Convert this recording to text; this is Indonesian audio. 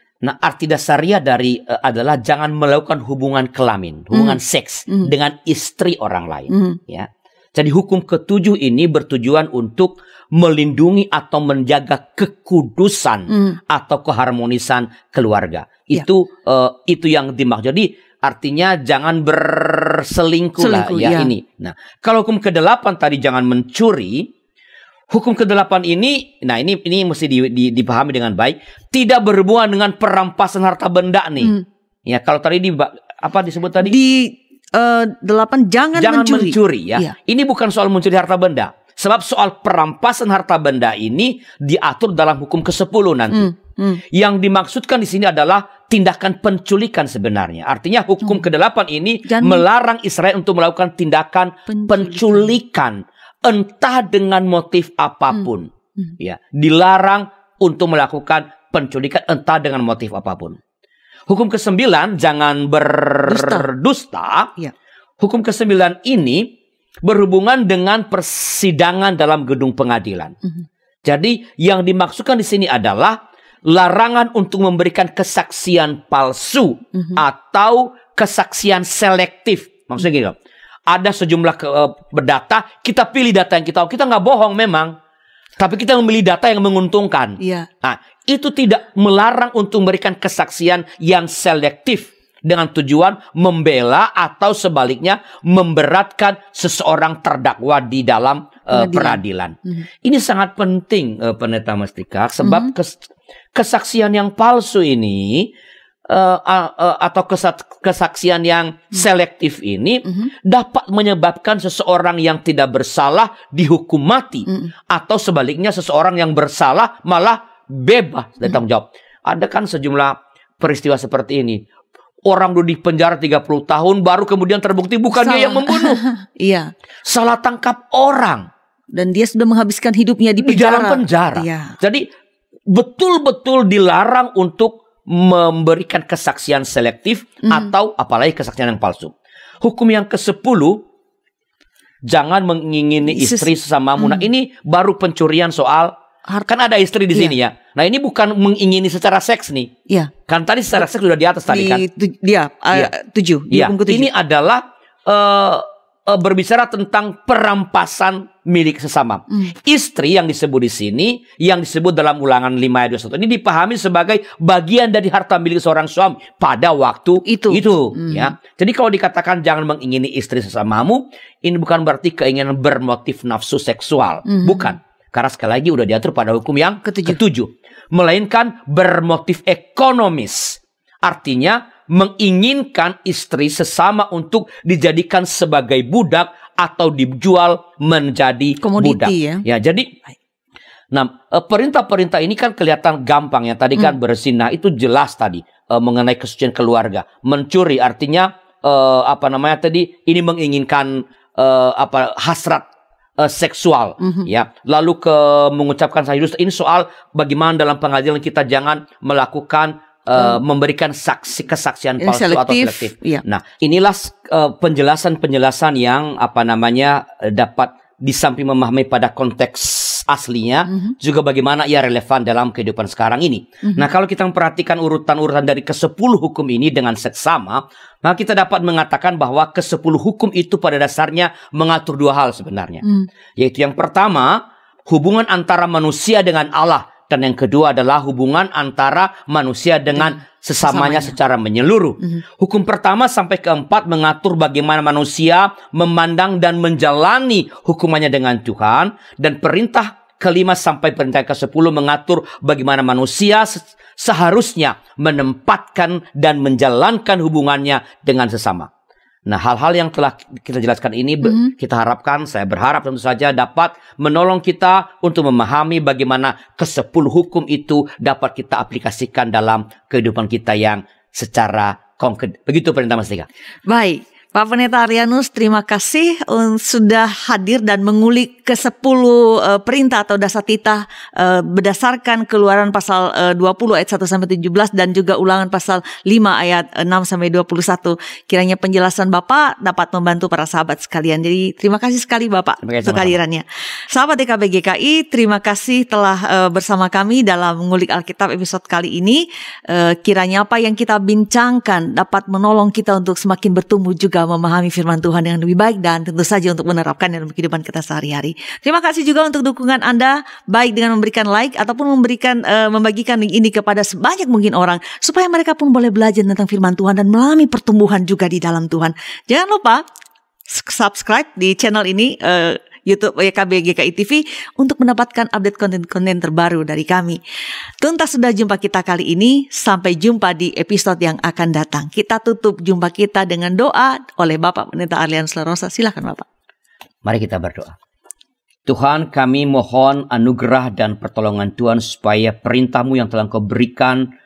Nah, arti dasarnya dari eh, adalah jangan melakukan hubungan kelamin, hubungan seks Mhm. dengan istri orang lain, Mhm. ya. Jadi hukum ketujuh ini bertujuan untuk melindungi atau menjaga kekudusan Hmm. atau keharmonisan keluarga. Ya. Itu eh, itu yang dimaksud. Jadi artinya jangan berselingkuh lah Selingkuh, ya ya. ini. Nah, kalau hukum kedelapan tadi jangan mencuri, hukum kedelapan ini, nah ini ini mesti di- di- dipahami dengan baik, tidak berhubungan dengan perampasan harta benda nih. Hmm. Ya, kalau tadi di apa disebut tadi? Di eh, delapan jangan, jangan mencuri. mencuri, ya. Iya. Ini bukan soal mencuri harta benda. Sebab soal perampasan harta benda ini diatur dalam hukum ke-10 nanti. Hmm, hmm. Yang dimaksudkan di sini adalah tindakan penculikan sebenarnya. Artinya hukum ke-8 ini Hmm. Jangan- melarang Israel untuk melakukan tindakan Penculikan. penculikan entah dengan motif apa pun. Hmm. Ya, dilarang untuk melakukan penculikan entah dengan motif apa pun. Hukum ke-9 jangan berdusta. Iya. Hukum ke-9 ini berhubungan dengan persidangan dalam gedung pengadilan. Mhm. Jadi yang dimaksudkan di sini adalah larangan untuk memberikan kesaksian palsu Mhm. atau kesaksian selektif. Maksudnya gini loh. Ada sejumlah ke, eh, data, kita pilih data yang kita kita nggak bohong memang. Tapi kita memilih data yang menguntungkan. Iya. Nah, itu tidak melarang untuk memberikan kesaksian yang selektif dengan tujuan membela atau sebaliknya memberatkan seseorang terdakwa di dalam Pengadilan. peradilan. Mhm. Ini sangat penting eh, pendeta Mestika sebab kes- kesaksian yang palsu ini eh, eh, atau kesa- kesaksian yang selektif ini Mhm. dapat menyebabkan seseorang yang tidak bersalah dihukum mati Mhm. atau sebaliknya seseorang yang bersalah malah bebas dari tanggung jawab. Ada kan sejumlah peristiwa seperti ini. Orang duduk di penjara 30 tahun baru kemudian terbukti bukan dia Salah. yang membunuh. Iya. Salah tangkap orang Dan dia sudah menghabiskan hidupnya di di penjara. dalam penjara. Iya. Jadi betul-betul dilarang untuk memberikan kesaksian selektif Mhm. atau apalagi kesaksian yang palsu. Hukum yang ke-10 jangan mengingini istri sesamamu. Nah, Hmm. ini baru pencurian soal Harta. kan ada istri di Iya. sini ya. Nah, ini bukan mengingini secara seks nih. Iya. Kan tadi secara seks sudah di atas tadi kan. Di tu- dia eh, Iya. tujuh. Iya, ini adalah eh, eh, berbicara tentang perampasan milik sesama. Hmm. Istri yang disebut di sini, yang disebut dalam ulangan 5 ayat 21 ini dipahami sebagai bagian dari harta milik seorang suami pada waktu Itu. Hmm. ya. Jadi kalau dikatakan jangan mengingini istri sesamamu, ini bukan berarti keinginan bermotif nafsu seksual, Hmm. bukan. Karena sekali lagi udah diatur pada hukum yang Ketujuh. ketujuh. Melainkan bermotif ekonomis. Artinya menginginkan istri sesama untuk dijadikan sebagai budak atau dijual menjadi Komoditi budak. ya. Ya, jadi Nah, eh, perintah-perintah ini kan kelihatan gampang ya. Tadi kan berzina itu jelas tadi eh, mengenai kesucian keluarga. Mencuri artinya eh, apa namanya tadi ini menginginkan eh, apa hasrat eh, seksual Mhm. ya. Lalu ke mengucapkan saya ini soal bagaimana dalam pengadilan kita jangan melakukan eh, memberikan saksi kesaksian palsu atau selektif, iya. Nah, inilah eh, penjelasan-penjelasan yang apa namanya eh, dapat di samping memahami pada konteks aslinya Mhm. juga bagaimana ia relevan dalam kehidupan sekarang ini. Mhm. Nah, kalau kita memperhatikan urutan-urutan dari ke-10 hukum ini dengan seksama, maka kita dapat mengatakan bahwa ke-10 hukum itu pada dasarnya mengatur dua hal sebenarnya. Hmm. Yaitu yang pertama, hubungan antara manusia dengan Allah dan yang kedua adalah hubungan antara manusia dengan sesamanya sesamanya. secara menyeluruh. Mhm. Hukum pertama sampai keempat mengatur bagaimana manusia memandang dan menjalani hukumannya dengan Tuhan dan perintah kelima sampai perintah ke-10 mengatur bagaimana manusia se- seharusnya menempatkan dan menjalankan hubungannya dengan sesama. Nah, hal-hal yang telah kita jelaskan ini Mhm. kita harapkan, saya berharap tentu saja dapat menolong kita untuk memahami bagaimana ke-10 hukum itu dapat kita aplikasikan dalam kehidupan kita yang secara konkret. Begitu perintah Mas Tika. Baik, Pak Pendeta Arianus, terima kasih um, sudah hadir dan mengulik ke 10 uh, perintah atau dasar titah uh, berdasarkan keluaran pasal uh, 20 ayat 1 sampai 17 dan juga ulangan pasal 5 ayat uh, 6 sampai 21. Kiranya penjelasan Bapak dapat membantu para sahabat sekalian. Jadi terima kasih sekali Bapak kasih untuk kehadirannya. Sahabat DKB GKI, terima kasih telah uh, bersama kami dalam mengulik Alkitab episode kali ini. Uh, kiranya apa yang kita bincangkan dapat menolong kita untuk semakin bertumbuh juga juga memahami firman Tuhan yang lebih baik dan tentu saja untuk menerapkan dalam kehidupan kita sehari-hari. Terima kasih juga untuk dukungan Anda baik dengan memberikan like ataupun memberikan uh, membagikan link ini kepada sebanyak mungkin orang supaya mereka pun boleh belajar tentang firman Tuhan dan mengalami pertumbuhan juga di dalam Tuhan. Jangan lupa subscribe di channel ini uh, YouTube YKB GKI TV untuk mendapatkan update konten-konten terbaru dari kami. Tuntas sudah jumpa kita kali ini. Sampai jumpa di episode yang akan datang. Kita tutup jumpa kita dengan doa oleh Bapak Pendeta Arlian Slerosa. Silakan Bapak. Mari kita berdoa. Tuhan kami mohon anugerah dan pertolongan Tuhan supaya perintahmu yang telah kau berikan